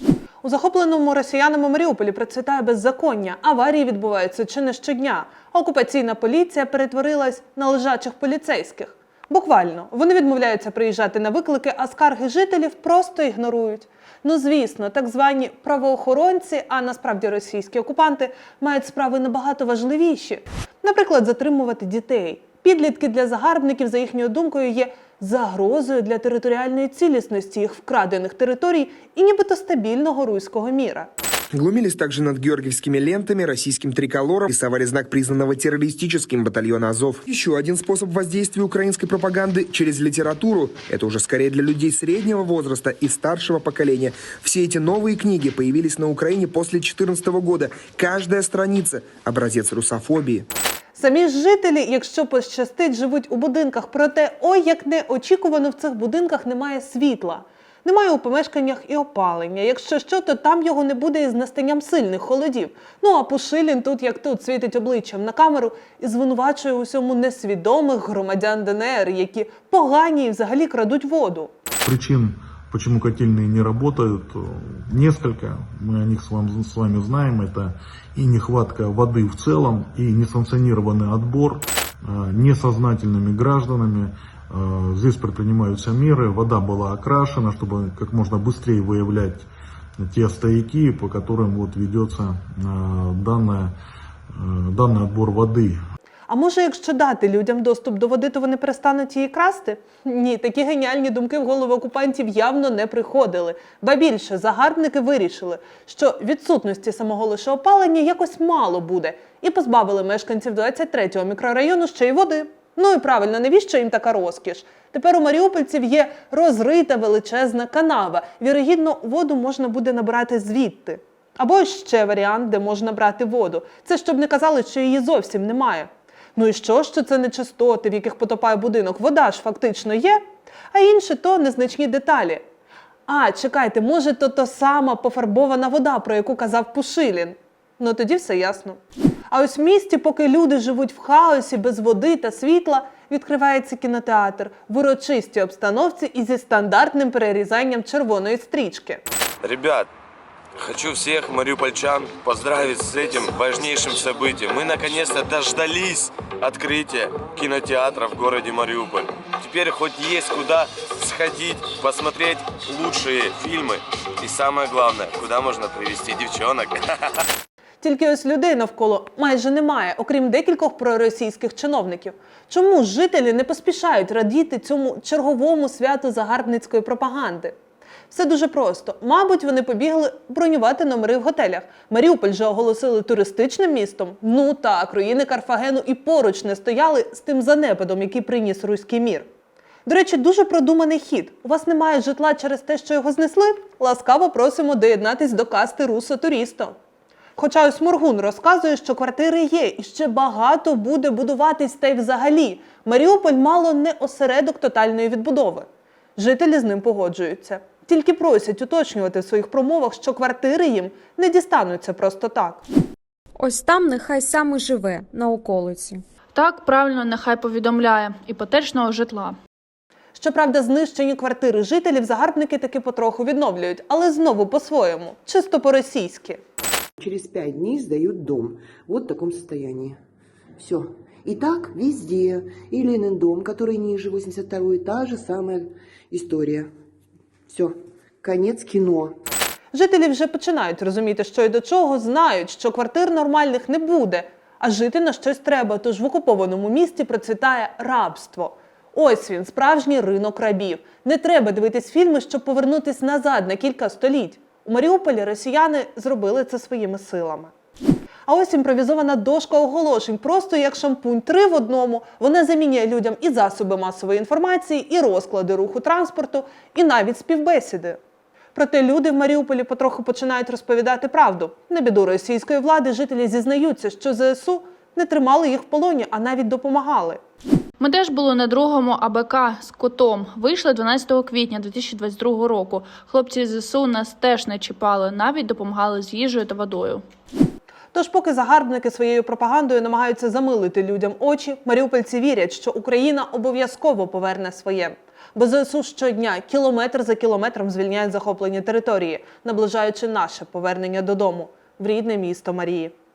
У захопленому росіянами Маріуполі процвітає беззаконня. Аварії відбуваються чи не щодня. Окупаційна поліція перетворилась на лежачих поліцейських. Буквально вони відмовляються приїжджати на виклики, а скарги жителів просто ігнорують. Ну звісно, так звані правоохоронці, а насправді російські окупанти, мають справи набагато важливіші. Наприклад, затримувати дітей. Підлітки для загарбників, за їхньою думкою, є загрозою для територіальної цілісності їх вкрадених територій і нібито стабільного руського міра. Глумились также над георгиевскими лентами, российским триколором, рисовали знак признанного террористическим батальона «Азов». Еще один способ воздействия украинской пропаганды – через литературу. Это уже скорее для людей среднего возраста и старшего поколения. Все эти новые книги появились на Украине после 2014 года. Каждая страница – образец русофобии. Самі ж жителі, якщо пощастить, живуть у будинках, проте ой як неочікувано в цих будинках немає світла. Немає у помешканнях і опалення. Якщо що, то там його не буде із настанням сильних холодів. Ну а Пушилін тут як тут світить обличчям на камеру і звинувачує у всьому несвідомих громадян ДНР, які погані і взагалі крадуть воду. Причин, почему котельные не работают, э, несколько. Мы о них с вами, с вами знаем. Это и нехватка воды в целом, и несанкционированный отбор э, несознательными гражданами. Э, Здесь предпринимаются меры. Вода была окрашена, чтобы как можно быстрее выявлять те стояки, по которым вот ведется данная, данный отбор воды. А може, якщо дати людям доступ до води, то вони перестануть її красти? Ні, такі геніальні думки в голови окупантів явно не приходили. Ба більше загарбники вирішили, що відсутності самого лише опалення якось мало буде, і позбавили мешканців 23-го мікрорайону ще й води. Ну і правильно, навіщо їм така розкіш? Тепер у маріупольців є розрита величезна канава. Вірогідно, воду можна буде набирати звідти. Або ще варіант, де можна брати воду. Це щоб не казали, що її зовсім немає. Ну і що, що це нечистоти, в яких потопає будинок? Вода ж фактично є, а інше то незначні деталі. А, чекайте, може, то та сама пофарбована вода, про яку казав Пушилін. Ну тоді все ясно. А ось в місті, поки люди живуть в хаосі, без води та світла, відкривається кінотеатр в урочистій обстановці і зі стандартним перерізанням червоної стрічки. Ребят, Хочу всех мариупольчан поздравить с этим важнейшим событием. Мы наконец-то дождались открытия кинотеатра в городе Мариуполь. Теперь хоть есть куда сходить, посмотреть лучшие фильмы. і саме головне, куди можна привести девчонок. Тільки ось людей навколо майже немає, окрім декількох проросійських чиновників. Чому жителі не поспішають радіти цьому черговому святу загарбницької пропаганди? Все дуже просто. Мабуть, вони побігли бронювати номери в готелях. Маріуполь же оголосили туристичним містом. Ну так, руїни Карфагену і поруч не стояли з тим занепадом, який приніс руський мір. До речі, дуже продуманий хід. У вас немає житла через те, що його знесли? Ласкаво просимо доєднатись до касти Русо Турісто. Хоча ось Моргун розказує, що квартири є і ще багато буде будуватись, та й взагалі Маріуполь мало не осередок тотальної відбудови. Жителі з ним погоджуються. Тільки просять уточнювати в своїх промовах, що квартири їм не дістануться просто так. Ось там нехай саме живе на околиці. Так правильно нехай повідомляє іпотечного житла. Щоправда, знищені квартири жителів загарбники таки потроху відновлюють, але знову по-своєму, чисто по-російськи. Через пять дней сдают дом. Вот в таком состоянии. Все. И так везде. И Ленин дом, который ниже 82 та же самая история. Все. Конец кино. Жителі вже починають розуміти, що й до чого, знають, що квартир нормальних не буде, а жити на щось треба. Тож в окупованому місті процвітає рабство. Ось він, справжній ринок рабів. Не треба дивитись фільми, щоб повернутись назад на кілька століть. У Маріуполі росіяни зробили це своїми силами. А ось імпровізована дошка оголошень, просто як шампунь, три в одному. Вона замінює людям і засоби масової інформації, і розклади руху транспорту, і навіть співбесіди. Проте люди в Маріуполі потроху починають розповідати правду. На біду російської влади жителі зізнаються, що ЗСУ не тримали їх в полоні, а навіть допомагали. Ми теж були на другому АБК з котом. Вийшли 12 квітня 2022 року. Хлопці ЗСУ нас теж не чіпали, навіть допомагали з їжею та водою. Тож, поки загарбники своєю пропагандою намагаються замилити людям очі, маріупольці вірять, що Україна обов'язково поверне своє. Бо ЗСУ щодня кілометр за кілометром звільняють захоплені території, наближаючи наше повернення додому в рідне місто Марії.